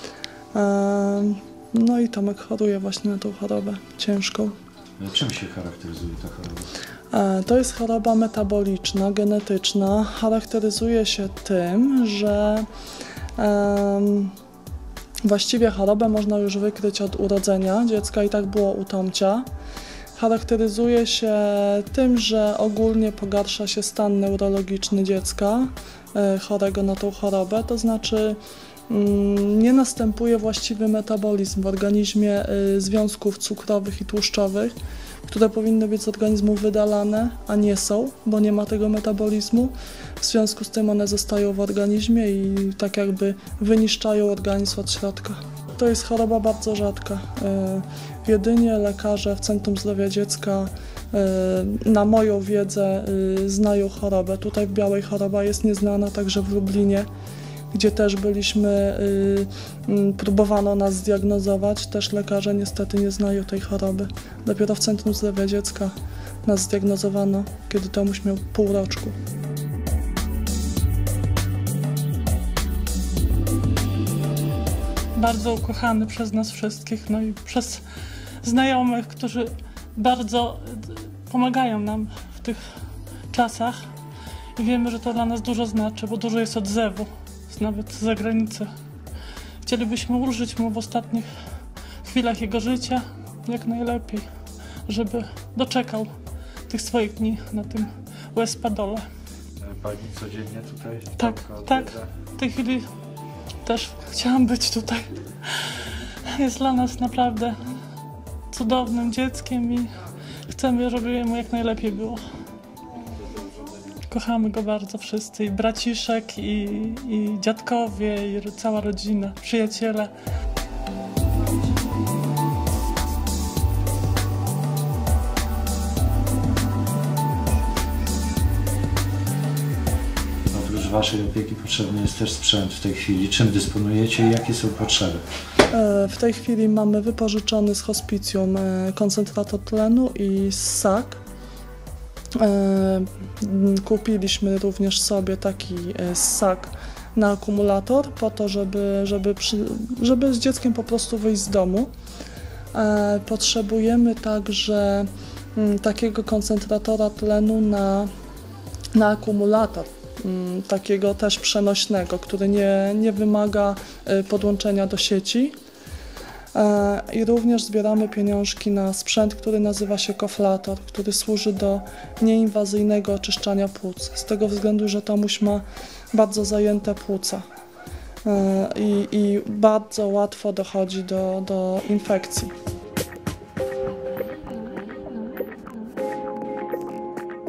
E, No i Tomek choruje właśnie na tą chorobę ciężką. Czym się charakteryzuje ta choroba? E, To jest choroba metaboliczna, genetyczna. Charakteryzuje się tym, że właściwie chorobę można już wykryć od urodzenia dziecka i tak było u Tomcia. Charakteryzuje się tym, że ogólnie pogarsza się stan neurologiczny dziecka e, chorego na tą chorobę, to znaczy mm, nie następuje właściwy metabolizm w organizmie y, związków cukrowych i tłuszczowych, które powinny być z organizmu wydalane, a nie są, bo nie ma tego metabolizmu. W związku z tym one zostają w organizmie i tak jakby wyniszczają organizm od środka. To jest choroba bardzo rzadka. Y, Jedynie lekarze w Centrum Zdrowia Dziecka y, na moją wiedzę y, znają chorobę. Tutaj w Białej choroba jest nieznana, także w Lublinie gdzie też byliśmy, próbowano nas zdiagnozować, też lekarze niestety nie znają tej choroby. Dopiero w Centrum Zdrowia Dziecka nas zdiagnozowano, kiedy Tomuś miał pół roczku. Bardzo ukochany przez nas wszystkich, no i przez znajomych, którzy bardzo pomagają nam w tych czasach. I wiemy, że to dla nas dużo znaczy, bo dużo jest odzewu, nawet z zagranicy. Chcielibyśmy ulżyć mu w ostatnich chwilach jego życia jak najlepiej, żeby doczekał tych swoich dni na tym łez-padole. Pani codziennie tutaj? Tak, tak. W tej chwili też chciałam być tutaj. Jest dla nas naprawdę cudownym dzieckiem i chcemy, żeby mu jak najlepiej było. Kochamy go bardzo wszyscy, i braciszek, i, i dziadkowie, i cała rodzina, przyjaciele. Waszej opieki potrzebny jest też sprzęt w tej chwili. Czym dysponujecie i jakie są potrzeby? E, W tej chwili mamy wypożyczony z hospicjum e, koncentrator tlenu i ssak. E, Kupiliśmy również sobie taki ssak na akumulator po to, żeby, żeby, przy, żeby z dzieckiem po prostu wyjść z domu. Potrzebujemy także takiego koncentratora tlenu na, na akumulator, takiego też przenośnego, który nie, nie wymaga e, podłączenia do sieci. E, I również zbieramy pieniążki na sprzęt, który nazywa się koflator, który służy do nieinwazyjnego oczyszczania płuc. Z tego względu, że Tomuś ma bardzo zajęte płuca e, i, i bardzo łatwo dochodzi do, do infekcji.